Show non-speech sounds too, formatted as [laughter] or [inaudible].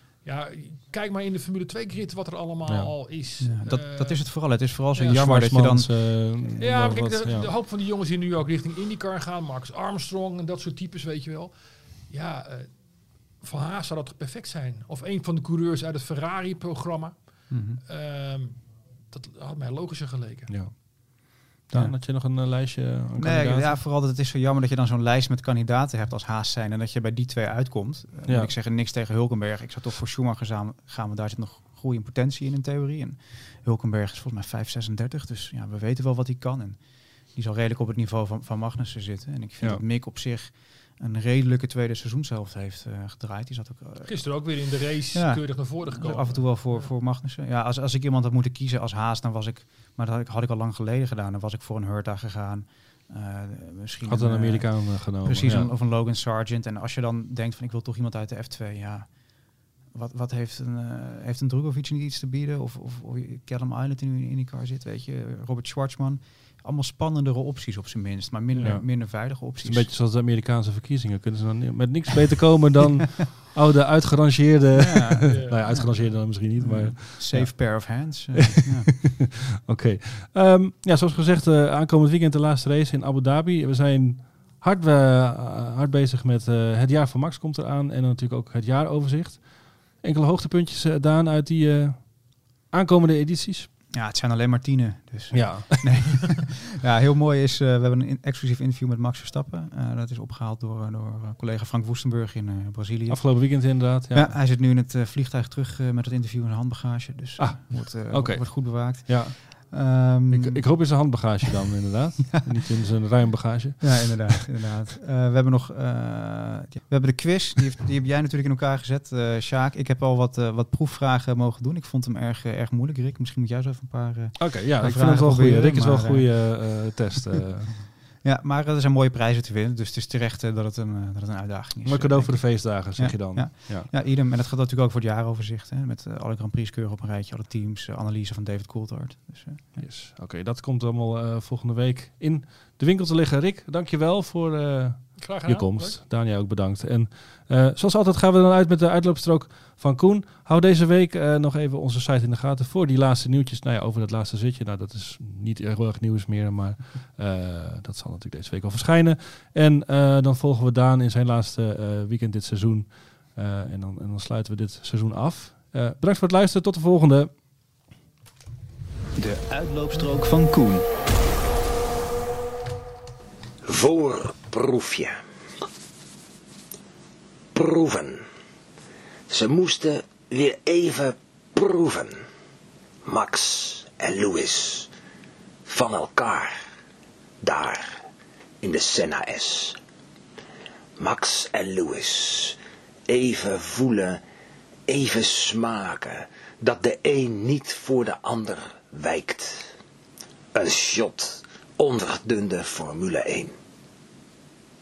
Ja, kijk maar in de Formule 2 grid wat er allemaal Ja. al is. Ja, dat, Eh, dat is het vooral. Het is vooral zo ja, jammer dat je dan... Eh, Ja, kijk, wat, de, ja. de hoop van die jongens die nu ook richting IndyCar gaan. Max Armstrong en dat soort types, weet je wel. Ja, eh voor Haas zou dat toch perfect zijn. Of een van de coureurs uit het Ferrari-programma. Mhm. Ehm, dat had mij logischer geleken. Ja. Dan Ja. had je nog een eh, lijstje aan Nee, ja, vooral dat het is zo jammer dat je dan zo'n lijst met kandidaten hebt als Haas zijn en dat je bij die twee uitkomt. Eh, Ja. Ik zeg niks tegen Hulkenberg. Ik zou toch voor Schumacher gaan, gaan want daar zit nog groei en potentie in in theorie. En Hulkenberg is volgens mij 536, dus ja, we weten wel wat hij kan. En die zal redelijk op het niveau van, van Magnussen zitten. En ik vind Ja. dat Mick op zich een redelijke tweede seizoenshelft heeft eh, gedraaid. Die zat ook eh, Gisteren ook weer in de race Ja. keurig naar voren gekomen. af en toe wel voor, voor Magnussen. Ja, als, als ik iemand had moeten kiezen als Haas, dan was ik, maar dat had ik, had ik al lang geleden gedaan, dan was ik voor een Hurta gegaan. Eh, misschien Had een Amerikaan genomen. Precies, ja. een, of een Logan Sargent. En als je dan denkt van ik wil toch iemand uit de F2, ja. Wat, wat heeft een, eh heeft een Drugovic niet iets te bieden? Of, of, of Callum Island nu in die car zit, weet je. Robert Schwartzman. Allemaal spannendere opties op zijn minst, maar minder, Ja. minder veilige Het opties. is een beetje zoals de Amerikaanse verkiezingen. Kunnen ze dan met niks beter komen dan [laughs] [laughs] oude, uitgerangeerde... Ja, [laughs] nou ja, uitgerangeerde dan misschien niet, maar... safe pair of hands. eh, ja. Oké. Ehm, ja, zoals gezegd, eh, aankomend weekend de laatste race in Abu Dhabi. We zijn hard, eh, hard bezig met eh, het jaar van Max komt eraan. En dan natuurlijk ook het jaaroverzicht. Enkele hoogtepuntjes, Daan, uit die eh, aankomende edities. Ja, het zijn alleen maar tienen. Dus, eh, Ja. [laughs] Ja, heel mooi is, eh, we hebben een exclusief interview met Max Verstappen. Eh, dat is opgehaald door, door collega Frank Woestenburg in Brazilië. Afgelopen weekend inderdaad. Ja. Ja. hij zit nu in het vliegtuig terug met het interview in zijn handbagage. Dus Ah, wordt, wordt goed bewaakt. Ja. Ehm, Ik, ik hoop in zijn handbagage dan [laughs] inderdaad. Niet in zijn ruim bagage. Ja, inderdaad. inderdaad. Eh, we hebben nog eh, we hebben de quiz. Die, heeft, die heb jij natuurlijk in elkaar gezet, eh Sjaak. Ik heb al wat, wat proefvragen mogen doen. Ik vond hem erg, erg moeilijk, Rick. Misschien moet jij zo even een paar... Oké, ja, ik vind het wel goed. Rick is wel een goede test. [laughs] Ja, maar er zijn mooie prijzen te winnen. Dus het is terecht eh, dat, het een, eh, dat het een uitdaging is. Mooi cadeau voor de feestdagen, zeg je dan. ja. ja. Ja, idem. En dat gaat natuurlijk ook voor het jaaroverzicht. Hè, met eh, alle Grand Prix keurig op een rijtje. Alle teams, analyse van David Coulthard. Dus, Yes. Oké, dat komt allemaal volgende week in de winkel te liggen. Rick, dankjewel voor. Je komst. Daniel ook bedankt. En eh, zoals altijd gaan we dan uit met de uitloopstrook van Koen. Hou deze week eh, nog even onze site in de gaten voor die laatste nieuwtjes. Nou ja, over dat laatste zitje. Nou, dat is niet heel erg nieuws meer, maar eh, dat zal natuurlijk deze week wel verschijnen. En eh, dan volgen we Daan in zijn laatste eh, weekend dit seizoen. Eh, en, dan, en dan sluiten we dit seizoen af. Eh, bedankt voor het luisteren. Tot de volgende. De uitloopstrook van Koen. Voorproefje. Proeven. Ze moesten weer even proeven. Max en Louis. Van elkaar. Daar. In de Senna. Max en Louis. Even voelen. Even smaken. Dat de een niet voor de ander wijkt. Een shot onverdunde Formule 1.